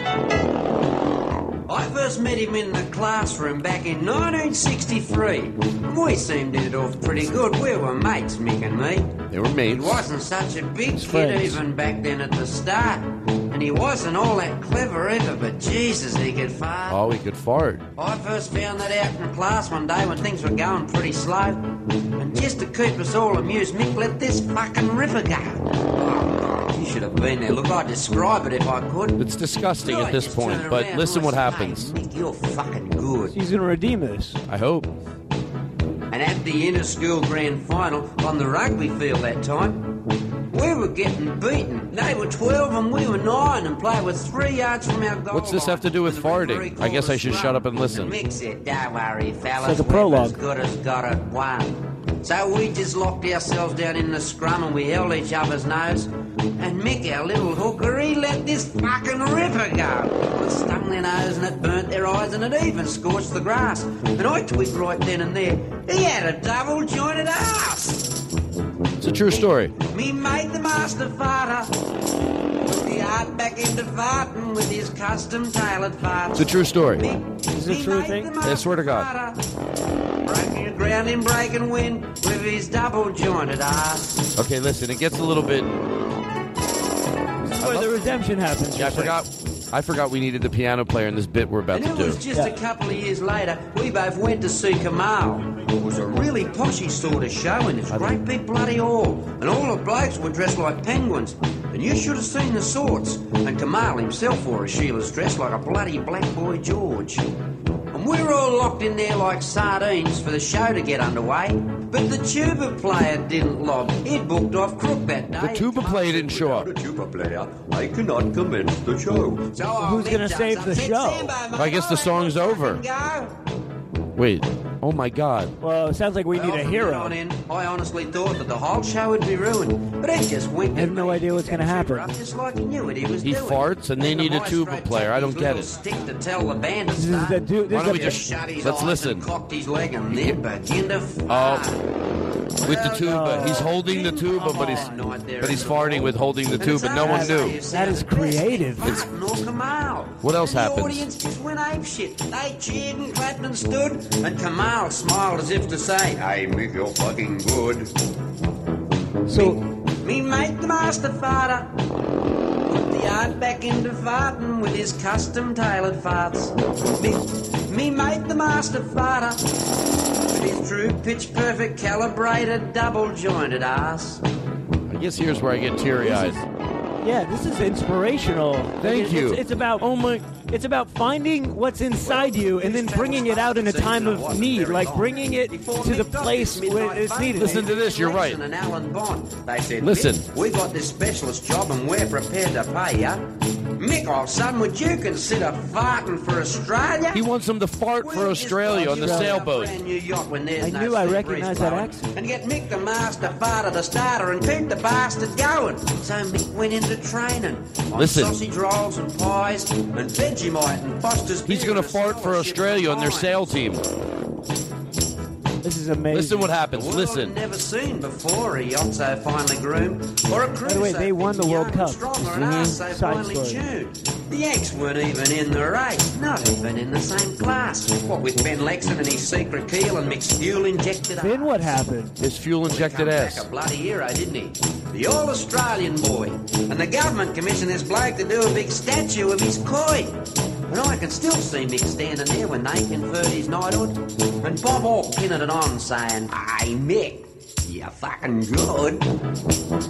I first met him in the classroom back in 1963. We seemed it off pretty good. We were mates, Mick and me. They were He mates. wasn't such a big kid friends. even back then at the start. And he wasn't all that clever either, but Jesus, he could fart. Oh, he could fart. I first found that out in class one day when things were going pretty slow. And just to keep us all amused, Mick let this fucking river go. Oh, you should have been there. Look, I'd describe it if I could. It's disgusting at this point, but listen what happens. You're fucking good. He's gonna redeem this. I hope. And at the inter school grand final on the rugby field that time, we were getting beaten. They were 12 and we were 9 and played with 3 yards from our goal. What's this have to do with farting? I guess I should shut up and listen. Mick said, Don't worry, fellas. It's like a we've prologue. As good as got it one. So we just locked ourselves down in the scrum and we held each other's nose. And Mick, our little hooker, he let this fucking ripper go. It stung their nose and it burnt their eyes and it even scorched the grass. And I twigged right then and there. He had a double jointed ass. It's a true story. Me made the master farter. Put the art back into farting with his custom tailored farts. It's a true story. Is it a true thing? I swear to God. Breaking the ground in break and wind with his double jointed ass. Okay, listen, it gets a little bit. This is where the redemption happens. Yeah, I forgot. I forgot we needed the piano player in this bit we're about And to it was do. just a couple of years later, we both went to see Kamal. It was a really poshy sort of show in this great big bloody hall, and all the blokes were dressed like penguins. And you should have seen the sorts. And Kamal himself wore a Sheila's dress like a bloody black boy George. And we were all locked in there like sardines for the show to get underway. But the tuba player didn't lob. He'd booked off crook that day. The tuba player didn't show up. tuba player, I cannot commence the show. So Who's gonna save the show? I guess the song's over. Wait. Oh my God. Well, it sounds like we need a hero. On in, I honestly thought that the whole show would be ruined, but it just went. I have no idea what's going to happen. Just like he knew what he was He doing. farts and they And the need a maestro tuba player. I took don't his get little it. Stick to tell the band to This is start. the dude- this Why don't is the- we just shut his Let's eyes listen. Uh, And cocked his leg and then begin to Oh, with the tuba. He's holding the tuba, but he's but he's farting with holding the tuba. No one knew. That is creative. Nor Kamal. What else The happens? audience just went apeshit. They cheered and clapped and stood, and Kamal smiled as if to say, Hey, Mick, you're fucking good. So, Me mate the master farter. Put the art back into farting with his custom tailored farts. Me, me mate the master farter. With his true pitch perfect calibrated double jointed ass. I guess here's where I get teary eyed. yeah, this is inspirational. Thank it's, you. It's, it's about oh my. It's about finding what's inside you and then bringing it out in a time of need, like bringing it to the place where it's needed. Listen to this. You're right. And Alan Bond. They said, Listen. "Mick, we got this specialist job and we're prepared to pay ya. Mick, old son, would you consider farting for Australia? He wants them to fart for Australia on the sailboat. Brand new yacht when there's I no knew I sea recognized breeze that blowing. accent. And get Mick the master farter, the starter, and keep the bastard going. So Mick went into training on Listen. sausage rolls and pies and Vegemite and Foster's. He's going to fart for Oh, Australia on their sail team. This is amazing. Listen what happens. The world Listen. I'd never seen before a yacht so finely groomed, or a cruise By the way, so they won the World Cup. Mm-hmm. strong, or an Mm-hmm. ass so finely tuned. The Yanks weren't even in the race, not even in the same class. What with Ben Lexon and his secret keel and mixed fuel injected Then what happened? His fuel injected back ass. a bloody hero, didn't he? The all Australian boy. And the government commissioned this bloke to do a big statue of his koi. And I can still see Mick standing there when they conferred his knighthood. And Bob Hawke pinning it on saying, Hey Mick, you're fucking good.